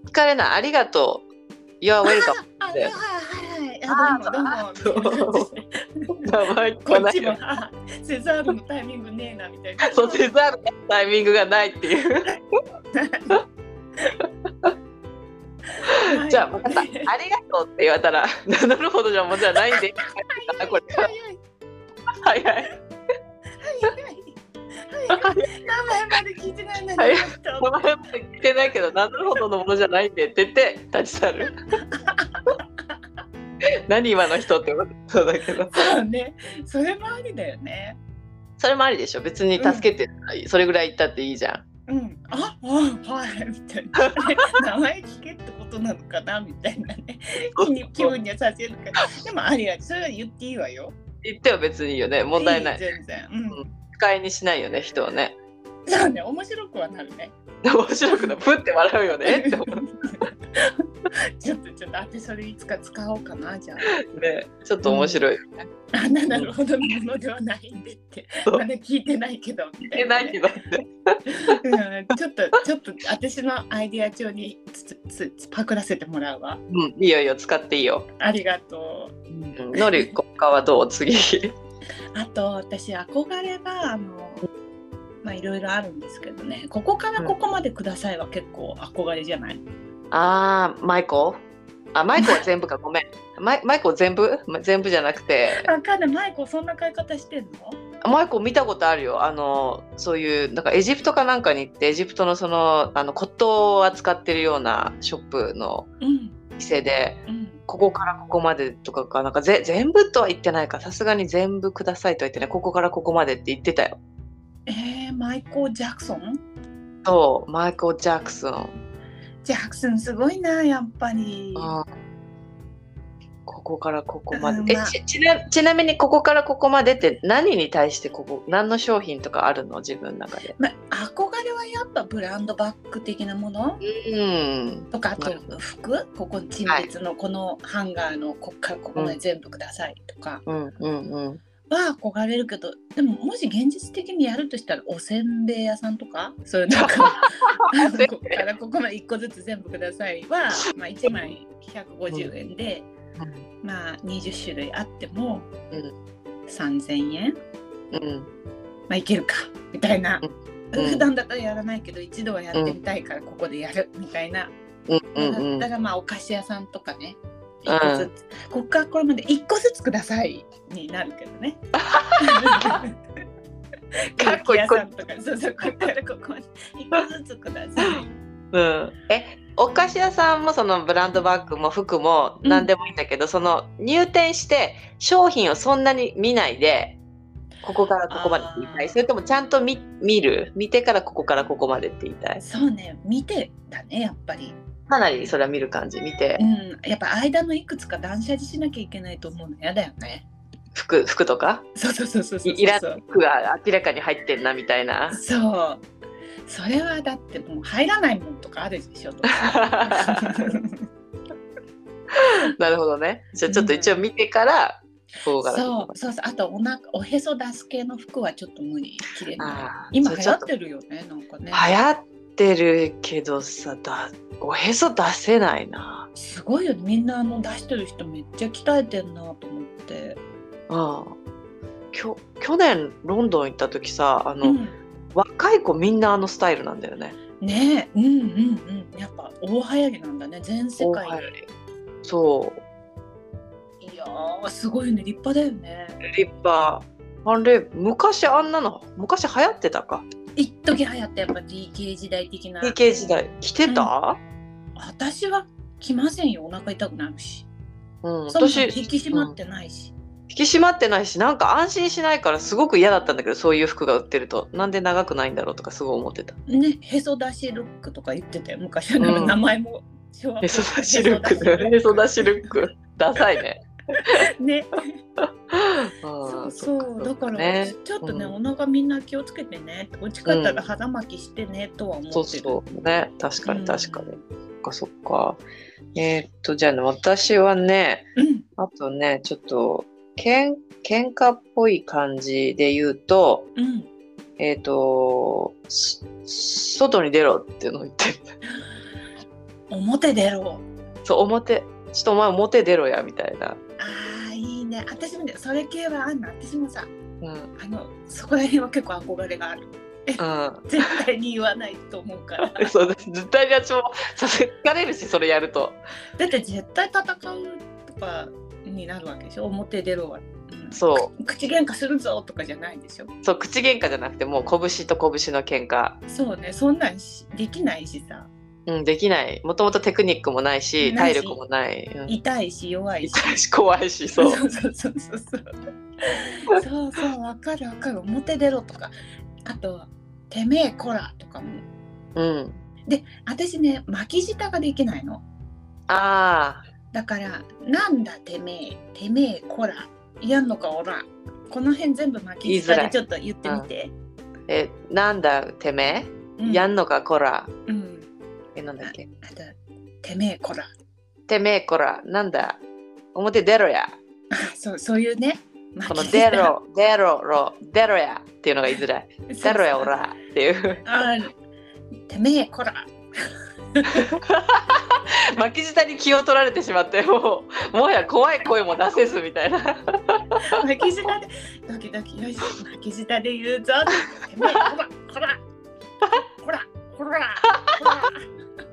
疲れないありがとう You're welcome あはいではいはいああどうもどうもみたい名な感じで前こ来っないちもよあセザールのタイミングねえなみたいな。そうセザールのタイミングがないっていうはいじゃあ分かったありがとうって言われたら名乗るほどじゃもうじゃないんではいこれはいはいはいはいはいはいはい名前まで聞いてないのに。はいちょっと名前まで聞いてないけど名乗るほどのものじゃないんでって言って立ち去 る何今の人って思ったんだけどそうねそれもありだよね。それもありでしょ別に助けて、それぐらい言ったっていいじゃんうん、あ、あ、はい、みたい な。名前聞けってことなのかなみたいなね。気に気分にはさせるから。でもありあり、それは言っていいわよ。言っては別にいいよね問題ないい全然。うん。不快にしないよね人をねそうね、面白くはなるね。面白くないプって笑うよねって思う ちょっと、ちょっと、あて、それいつか使おうかな、じゃあ。ねちょっと面白い、あ、ななるほど、ものではないんでって。そうまだ聞いてないけど。みた言えいなないねけどってうん、ちょっと、ちょっと、私のアイディア帳につつつパクらせてもらうわ。うんいいよいいよ使っていいよ、ありがとう。うん、のりこかはどう次あと私憧れがあのまあいろいろあるんですけどねここからここまでくださいは結構憧れじゃない、あーマイコあマイコは全部かごめんマイマイコ全部ま全部じゃなくてあかんないマイコそんな買い方してんのマイコ見たことあるよあのそういうなんかエジプトかなんかに行ってエジプトのそのあの骨董を扱ってるようなショップのうん店でうんここからここまでとかかなんかぜ全部とは言ってないかさすがに全部くださいとは言ってないここからここまでって言ってたよえー、マイコ・ジャクソンそうマイコ・ジャクソン、ジャクソンすごいなやっぱりうんここからここまで、うんえまあちちなちなみにここからここまでって何に対してここ何の商品とかあるの自分の中でまあ、憧れはやっぱブランドバッグ的なものうんとかあなとるほど服ここ陳列のこのハンガーのこっからここまで全部くださいとかうんうんうんは憧れるけどでももし現実的にやるとしたらおせんべい屋さんとかそういうな んかあのここからここまで1個ずつ全部くださいは、まあ、1枚150円で、まあ、20種類あってもうん3000円うんまあいけるかみたいな、うん 普段だとやらないけど一度はやってみたいからここでやるみたいな、うんうんうだんからまあお菓子屋さんとかねうん一個ずつ、ここからこれまで1個ずつくださいになるけど ね。 ケかっーこキいい屋さんとかそうそうここからここまで1個ずつください。 うんえお菓子屋さんもそのブランドバッグも服もうん何でもいいんだけど、その入店して商品をそんなに見ないでここからここまでって言いたあいーそれともちゃんと見見る見てからここからここまでって言いたいそうね見てだねやっぱり、かなりそれは見る感じ見てうん、やっぱ間のいくつか断捨離しなきゃいけないと思うの嫌だよね。服服とかそうそうそうそうそうそういいらない服が明らかに入ってんなみたい なそうそれはだってもう入らないもんとかあ るでしょとなるほどねじゃあちょっと一応見てからここからそここまうそうそうあとおなおへそ出す系の服はちょっと無理着れないあー今そ流れち行ょっとてるよねなんか流ね行ってるけどさだおへそ出せないなすごいよねみんなあの出してる人めっちゃ鍛えてんなと思って、うんきょ去年ロンドン行った時さあの、うん、若い子みんなあのスタイルなんだよねねえうんうんうんやっぱ大流行りなんだね全世界大流行りそうでいやーすごいね立派だよね立派あれ昔あんなの昔流行ってたか一時流行ったやっぱ DK 時代的な DK 時代着てた、私は着ませんよお腹痛くなるしうんそもそ私も引き締まってないし、引き締まってないしなんか安心しないからすごく嫌だったんだけどそういう服が売ってるとなんで長くないんだろうとかすごい思って たねへそ出しルックとか言ってたよ昔は、うん名前も昭和へそ出しルックだよねへそ出しルックダサい ね ねそそうそうだから、ねちょっとね、うお腹みんな気をつけてね落ち方が腹巻きしてね、とは思ってるそうそうね確かうにん確かに、そっかそっかえーっとじゃあね私はねうんあとねちょっとけん喧嘩っぽい感じで言うとうんえーっとす外に出ろっていうのを言ってる表出ろそう表ちょっとお前表出ろやみたいな、あーいいね私もねそれ系はあんの私もさうんあのそこら辺は結構憧れがあるうん、絶対に言わないと思う からそうです絶対に私もさすがれるしそれやるとだって絶対戦うとかになるわけでしょ表出ろは、うんそ口喧嘩するぞとかじゃないでしょうそう口喧嘩じゃなくてもう拳と拳の喧嘩、そうねそんなんしできないしさうん、できないもともとテクニックもないしない体し力もない、うん痛いし弱いし痛いし怖いしそう そうそうそうそうそうそうそうわかるわかる表出ろとかあとは「てめえこら」とかもうん私ね巻き舌ができないのあだから「なんだてめえてめえこら」「やんのかおら」この辺全部巻き言い舌でづらいちょっと言ってみて、ーえなんだてめうえ、ん、やんのかこらうんえなんだっけあと「てめえこら」 てめえこらなんだ表出ろやあそうそういうね巻こきの舌出ろ出ろろ出ろやっていうのが言いづらい そうそ出うろやおらっていうあてめえこら巻き舌に気を取られてしまってもうもはや怖い声も出せずみたいな 巻き舌でドキドキよし巻き舌で言うぞてめえこらこらこらこらこら